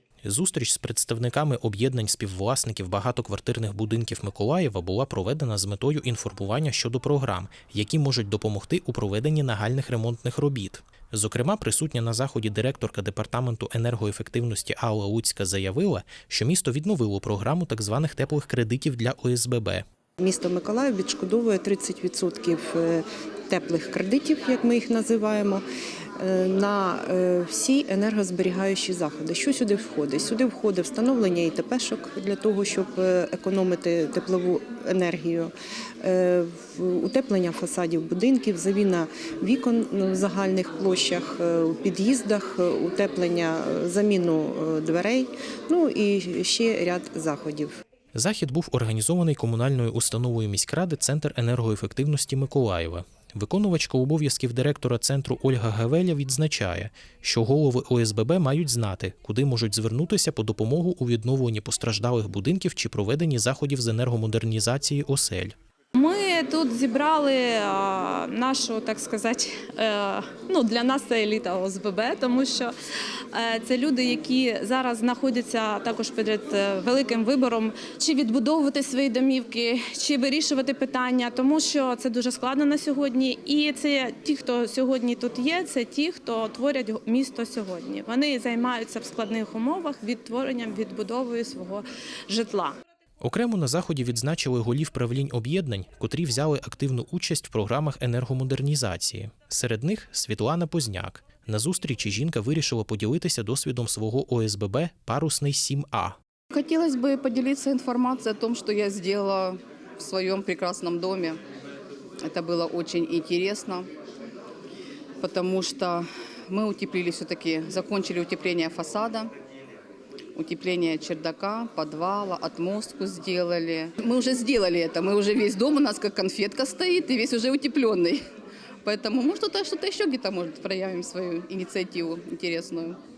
Зустріч з представниками об'єднань співвласників багатоквартирних будинків Миколаєва була проведена з метою інформування щодо програм, які можуть допомогти у проведенні нагальних ремонтних робіт. Зокрема, присутня на заході директорка департаменту енергоефективності Алла Луцька заявила, що місто відновило програму так званих теплих кредитів для ОСББ. Місто Миколаїв відшкодовує 30% е, теплих кредитів, як ми їх називаємо, на е, всі енергозберігаючі заходи. Що сюди входить? Сюди входить встановлення ІТПшок для того, щоб е, економити теплову енергію, е, утеплення фасадів будинків, завіна вікон в загальних площах, е, у під'їздах, е, утеплення, е, заміну е, дверей, ну і ще ряд заходів. Захід був організований комунальною установою міськради Центр енергоефективності Миколаєва. Виконувачка обов'язків директора центру Ольга Гавеля відзначає, що голови ОСББ мають знати, куди можуть звернутися по допомогу у відновленні постраждалих будинків чи проведенні заходів з енергомодернізації осель. Тут зібрали нашу, так сказати, е, ну для нас це еліта ОСББ, тому що е, це люди, які зараз знаходяться також перед е, великим вибором, чи відбудовувати свої домівки, чи вирішувати питання, тому що це дуже складно на сьогодні. І це ті, хто сьогодні тут є, це ті, хто творять місто сьогодні. Вони займаються в складних умовах відтворенням, відбудовою свого житла. Окремо на заході відзначили голів правлінь об'єднань, котрі взяли активну участь в програмах енергомодернізації. Серед них Світлана Позняк. На зустрічі жінка вирішила поділитися досвідом свого ОСББ Парусний 7А. Хотілося б поділитися інформацією о том, що я зробила в своєму прекрасному домі. Це було дуже цікаво, тому що ми утеплили все-таки, закончили утеплення фасаду утепление чердака, подвала, отмостку сделали. Мы уже сделали это, мы уже весь дом у нас как конфетка стоит и весь уже утепленный. Поэтому мы что-то что-то еще где-то, может, проявим свою инициативу интересную.